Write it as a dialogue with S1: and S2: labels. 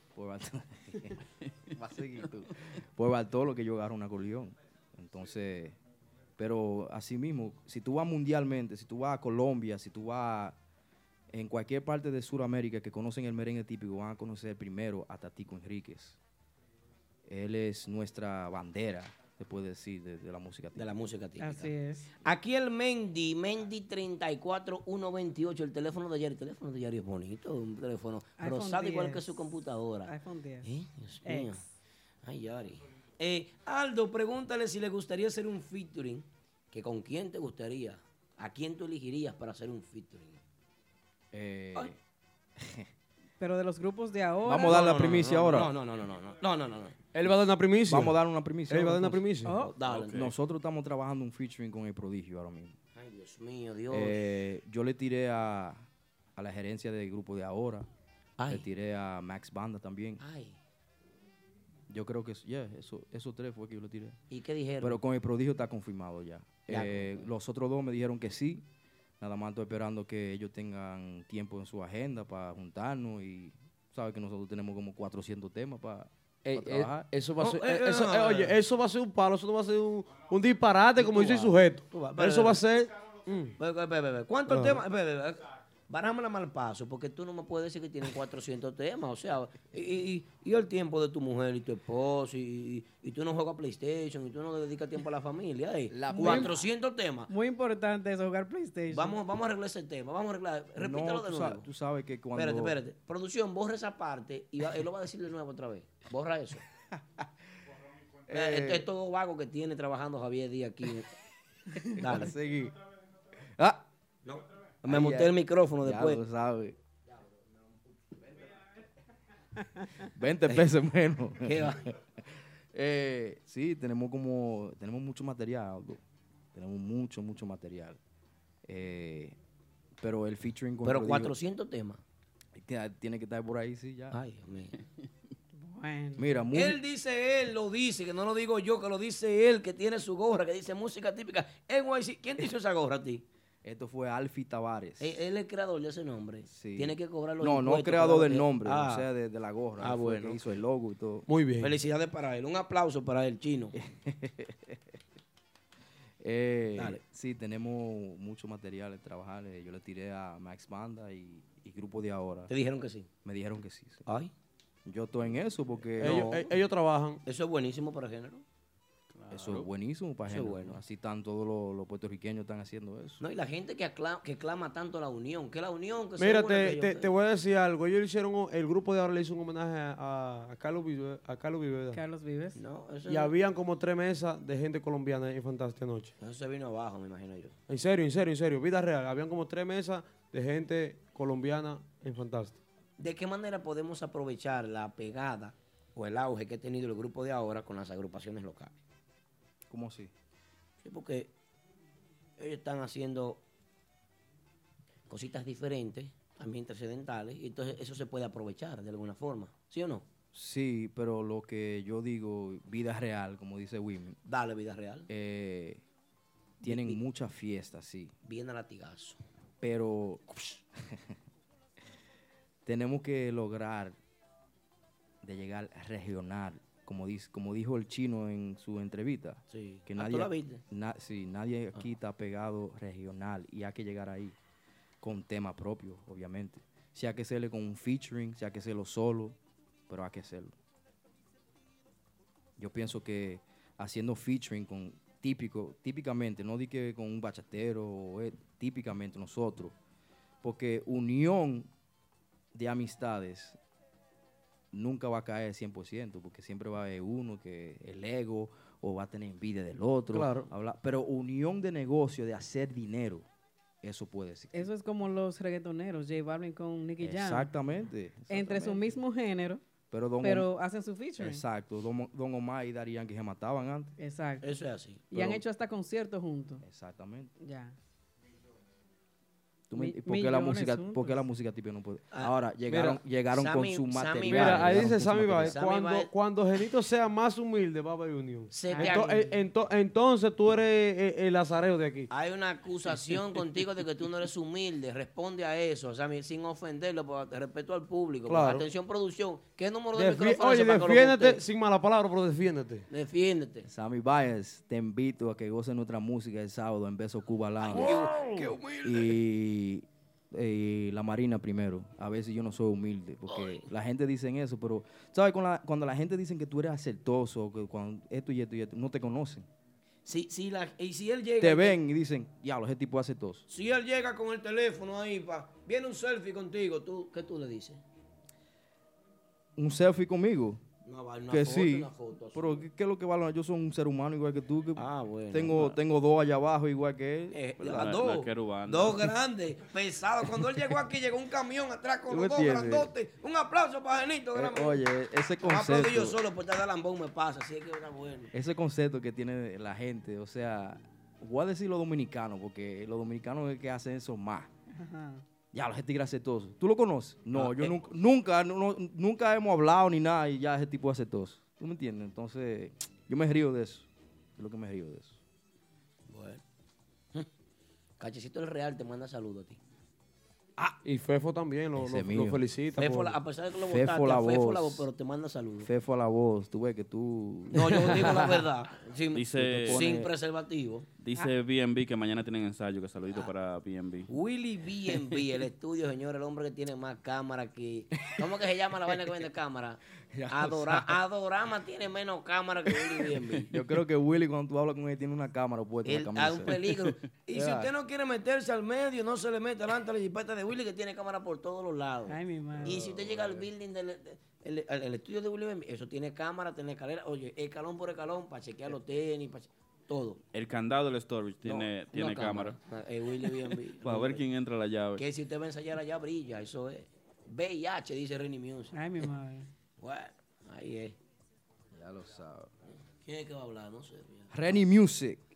S1: Por Bartolo. Va a seguir tú. Por Bartolo que yo agarro un acordeón. Entonces, pero así mismo, si tú vas mundialmente, si tú vas a Colombia, si tú vas en cualquier parte de Sudamérica que conocen el merengue típico, van a conocer primero a Tatico Enríquez. Él es nuestra bandera, se puede decir, de, de la música típica.
S2: De la música típica. Así
S3: es.
S2: Aquí el Mendy, Mendy 34128, el teléfono de Yari. El teléfono de Yari es bonito, un teléfono
S3: iPhone
S2: rosado igual que
S3: 10.
S2: su computadora.
S3: iPhone 10.
S2: ¿Eh? Dios mío. Ay, Yari. Eh, Aldo, pregúntale si le gustaría hacer un featuring. Que con quién te gustaría. ¿A quién tú elegirías para hacer un featuring? Ay.
S3: Pero de los grupos de ahora.
S1: Eh, Vamos a dar la primicia ahora.
S2: No, no, no, no, no, no, no, no, no, no.
S4: Él va a dar una primicia.
S1: Vamos a dar una primicia.
S4: Él va a dar una
S1: entonces.
S4: primicia.
S2: Oh, dale, entonces.
S1: Nosotros estamos trabajando un featuring con el prodigio ahora mismo.
S2: Ay, Dios mío, Dios.
S1: Eh, yo le tiré a, a la gerencia del grupo de ahora.
S2: Ay.
S1: Le tiré a Max Banda también.
S2: Ay.
S1: Yo creo que es- yeah, eso, esos tres fue que yo le tiré.
S2: ¿Y qué dijeron?
S1: Pero con el prodigio está confirmado ya.
S2: Ya,
S1: Eh, los otros dos me dijeron que sí. Nada más estoy esperando que ellos tengan tiempo en su agenda para juntarnos y sabes que nosotros tenemos como 400 temas para
S4: Eh, eh,
S1: trabajar.
S4: eso va a ser,
S1: Oh,
S4: eh,
S1: eh,
S4: eso- eh,
S1: ah.
S4: oye, eso va a ser un palo, eso no va a ser un, un disparate como dice el sujeto.
S2: Tú vas, espera,
S4: Eso va a
S2: espera.
S4: ser.
S2: Mm. Ve, ve, ve, ve, ve.
S3: Ah.
S2: ¿Cuántos
S4: Ajá.
S2: temas? Ve, ve, ve. Barámosla mal paso, porque tú no me puedes decir que tienen 400 temas. O sea, y, y- y- y el tiempo de tu mujer y tu esposo, y, y- y tú no juegas PlayStation, y tú no le dedicas tiempo a la familia. ¿eh? 400 temas.
S3: Muy importante eso, jugar PlayStation.
S2: Vamos, vamos a arreglar ese tema. Vamos a arreglar. Repítalo
S1: No,
S2: de
S1: tú
S2: nuevo.
S1: sa- tú sabes que cuando-
S2: Espérate, espérate. Producción, borra esa parte y va- él lo va a decir de nuevo otra vez. Borra eso. Eh, esto es todo vago que tiene trabajando Javier Díaz aquí. Dale.
S1: Ah.
S2: No. Me muté el micrófono después.
S1: Ya lo sabe. 20
S5: Este
S1: pesos menos.
S2: Qué va.
S1: Eh, sí, tenemos como, tenemos mucho material, Aldo. Tenemos mucho, mucho material. Eh, pero el featuring con
S2: Pero
S1: Rodrigo-
S2: 400 temas.
S1: Tiene- Tiene que estar por ahí, sí, ya.
S2: Ay, Dios mío.
S1: Mira, mu-
S2: Él dice, él lo dice, que no lo digo yo, que lo dice él, que tiene su gorra, que dice música típica. NYC. ¿Quién te hizo esa gorra a ti?
S1: Esto fue Alfie Tavares.
S2: Él, él es el creador de ese nombre. Tiene que cobrar los
S1: no, no
S2: impuestos,
S1: creador
S2: claro
S1: del
S2: que-
S1: nombre,
S2: Ah.
S1: o sea, de, de la gorra.
S2: Ah,
S1: Él fue el que
S2: bueno.
S1: hizo el logo y todo.
S2: Felicidades para él. Un aplauso para el chino.
S1: Eh,
S2: Dale.
S1: Sí, tenemos mucho material de trabajar. eh, Yo le tiré a Max Banda y, y Grupo de Ahora.
S2: ¿Te dijeron que sí?
S1: Me dijeron que sí. sí.
S2: Ay.
S1: Yo estoy en eso porque
S4: Ellos- e- ellos trabajan.
S2: Eso es buenísimo para género.
S1: eso es buenísimo para
S2: Eso es
S1: gente.
S2: bueno.
S1: Así están todos los, los puertorriqueños están haciendo eso.
S2: No, y la gente que, acla- que clama tanto la unión, que la unión, que se
S4: Mira,
S2: une,
S4: te,
S2: que yo-
S4: te- te voy a decir algo. Ellos hicieron, un- el grupo de ahora le hizo un homenaje a, a Carlos Vive- a Carlos Viveda.
S3: Carlos Vives.
S2: No,
S4: Y habían como tres mesas de gente colombiana en Fantástica Noche.
S2: Eso se vino abajo, me imagino yo.
S4: En serio, en serio, en serio. Vida real. Habían como tres mesas de gente colombiana en Fantástica.
S2: ¿De qué manera podemos aprovechar la pegada o el auge que ha tenido el grupo de ahora con las agrupaciones locales?
S1: ¿Cómo así?
S2: Sí, porque ellos están haciendo cositas diferentes, también trascendentales, y entonces eso se puede aprovechar de alguna forma, ¿sí o no?
S1: Sí, pero lo que yo digo, vida real, como dice Wim.
S2: Dale, vida real.
S1: eh, tienen muchas fiestas, sí.
S2: Bien a latigazo.
S1: pero tenemos que lograr de llegar regional, como dice, como dijo el chino en su entrevista,
S2: Sí.
S1: que
S2: Ah, ¿tú
S1: nadie,
S2: la viste? Ah.
S1: na- sí, nadie aquí está pegado regional y hay que llegar ahí con tema propio, obviamente. Si hay que hacerle con un featuring, si hay que hacerlo solo, pero hay que hacerlo. Yo pienso que haciendo featuring con típico, típicamente, no di que con un bachatero, o e- típicamente nosotros, porque unión de amistades nunca va a caer 100%, porque siempre va a haber uno que el ego o va a tener envidia del otro.
S4: Claro.
S1: habla- pero unión de negocio, de hacer dinero, eso puede ser.
S3: Eso es como los reggaetoneros, J Balvin con Nicky Jam.
S1: Exactamente.
S3: Entre su
S1: exactamente.
S3: mismo género,
S1: Pero, don
S3: pero
S1: Om-
S3: hacen su featuring.
S1: Exacto. Don, don Omar y Darían que se mataban antes.
S3: Exacto.
S2: Eso es así.
S3: Y han hecho hasta conciertos juntos.
S1: Exactamente.
S3: Ya.
S1: Tú me-
S3: mi-
S1: ¿y por qué la
S3: millones
S1: música,
S3: juntos.
S1: por qué la música típica no puede?
S4: Ah,
S1: Ahora llegaron,
S4: mira,
S1: llegaron
S4: Sammy-
S1: con su
S4: Sammy
S1: material.
S4: Mira, ahí
S1: llegaron
S4: dice
S1: con su
S4: Sammy
S1: material.
S4: Baez, cuando, cuando Genito sea más humilde, va a haber unión.
S2: Se
S4: Ento-
S2: te-
S4: eh, ento- entonces tú eres eh, el azareo de
S1: Ah.
S4: aquí.
S2: Hay una acusación contigo de que tú no eres humilde. Responde a eso, o sea, mi- sin ofenderlo, por respeto al público.
S4: Claro.
S2: Atención, producción. ¿Qué número de
S4: Defi-
S2: micrófono es
S4: Oye,
S2: ese para que lo
S4: defiéndete
S2: monte?
S4: sin mala palabra, pero defiéndete.
S2: Defiéndete.
S1: Sammy Baez, te invito a que goces nuestra música el sábado en Beso Cuba Lounge.
S2: qué hu-
S1: Y, y la Marina primero. A veces yo no soy humilde, porque la gente dice eso, pero, ¿sabes? Cuando la, cuando la gente dice que tú eres acertoso, que cuando esto y esto y esto, no te conocen.
S2: Si, si la- y si él llega.
S1: Te ven y dicen, diablo, ese tipo es acertoso.
S2: Si él llega con el teléfono ahí, pa, viene un selfie contigo, ¿tú, ¿qué tú le dices?
S1: Un selfie conmigo.
S2: Una va- una
S1: que
S2: foto,
S1: sí,
S2: una foto, así.
S1: pero ¿qué, qué es lo que vale? Yo soy un ser humano igual que tú. que tengo,
S2: claro.
S1: tengo dos allá abajo igual que él.
S2: Eh,
S1: ¿verdad?
S2: a dos, dos grandes, pesados. Cuando él llegó aquí, llegó un camión atrás
S1: ¿Tú
S2: con
S1: me
S2: los dos
S1: entiendes?
S2: grandotes. Un aplauso para Genito. gran-
S1: Eh, oye, ese
S2: Me aplaudí yo
S1: concepto,
S2: solo por estar de lambón, me pasa. Así que era bueno.
S1: ese concepto que tiene la gente, o sea, voy a decir los dominicanos, porque los dominicanos es que hacen eso más.
S6: Uh-huh.
S1: Ya, los tigres aceptosos. ¿Tú lo conoces? No,
S2: Ah,
S1: yo
S2: eh.
S1: nunca, nunca, no- no- nunca hemos hablado ni nada y ya ese tipo es aceptoso. ¿Tú me entiendes? Entonces, yo me río de eso. Es lo que me río de eso.
S2: Bueno. Cachecito el Real te manda saludos a ti.
S4: Y Fefo también lo, lo-
S1: Ese
S4: lo
S1: mío.
S4: felicita.
S2: Fefo,
S4: por-
S2: la- a pesar de que lo
S1: Fefo
S2: votaste, a
S1: la
S2: Fefo la
S1: voz.
S2: voz, pero te manda saludos.
S1: Fefo a la voz, tú ves que tú...
S2: No, yo digo la verdad. Sin,
S5: Dice-
S2: sin preservativo. Ah,
S5: Dice BNB que mañana tienen ensayo, que saludito para BNB.
S2: Willy B&B, el estudio, señor, el hombre que tiene más cámara que... ¿Cómo que se llama la vaina que vende cámara?
S1: Ya lo
S2: Adora-
S1: sabe.
S2: Adorama tiene menos cámara que Willy B&B.
S1: Yo creo que Willy, cuando tú hablas con él, tiene una cámara puesta en
S2: Él-
S1: la
S2: hay
S1: camisa.
S2: un peligro. Y si
S1: Ya.
S2: usted no quiere meterse al medio, no se le mete delante la jipeta de Willy que tiene cámara por todos los lados. Y si usted llega al building del de- el, al- al estudio de Willy B&B, eso tiene cámara, tiene escalera, oye, escalón por escalón para chequear los tenis, para che- todo.
S5: El candado del storage tiene,
S2: No,
S5: tiene
S2: una
S5: cámara.
S2: cámara. Eh, Willy B&B.
S5: para ver quién entra la llave.
S2: Que si usted va a ensayar allá brilla, eso es. VIH, dice Renny Music.
S3: Ay, mi madre.
S2: bueno, ahí es.
S1: Ya lo sabe.
S2: ¿Quién es que va a hablar? No sé.
S1: Renny Music.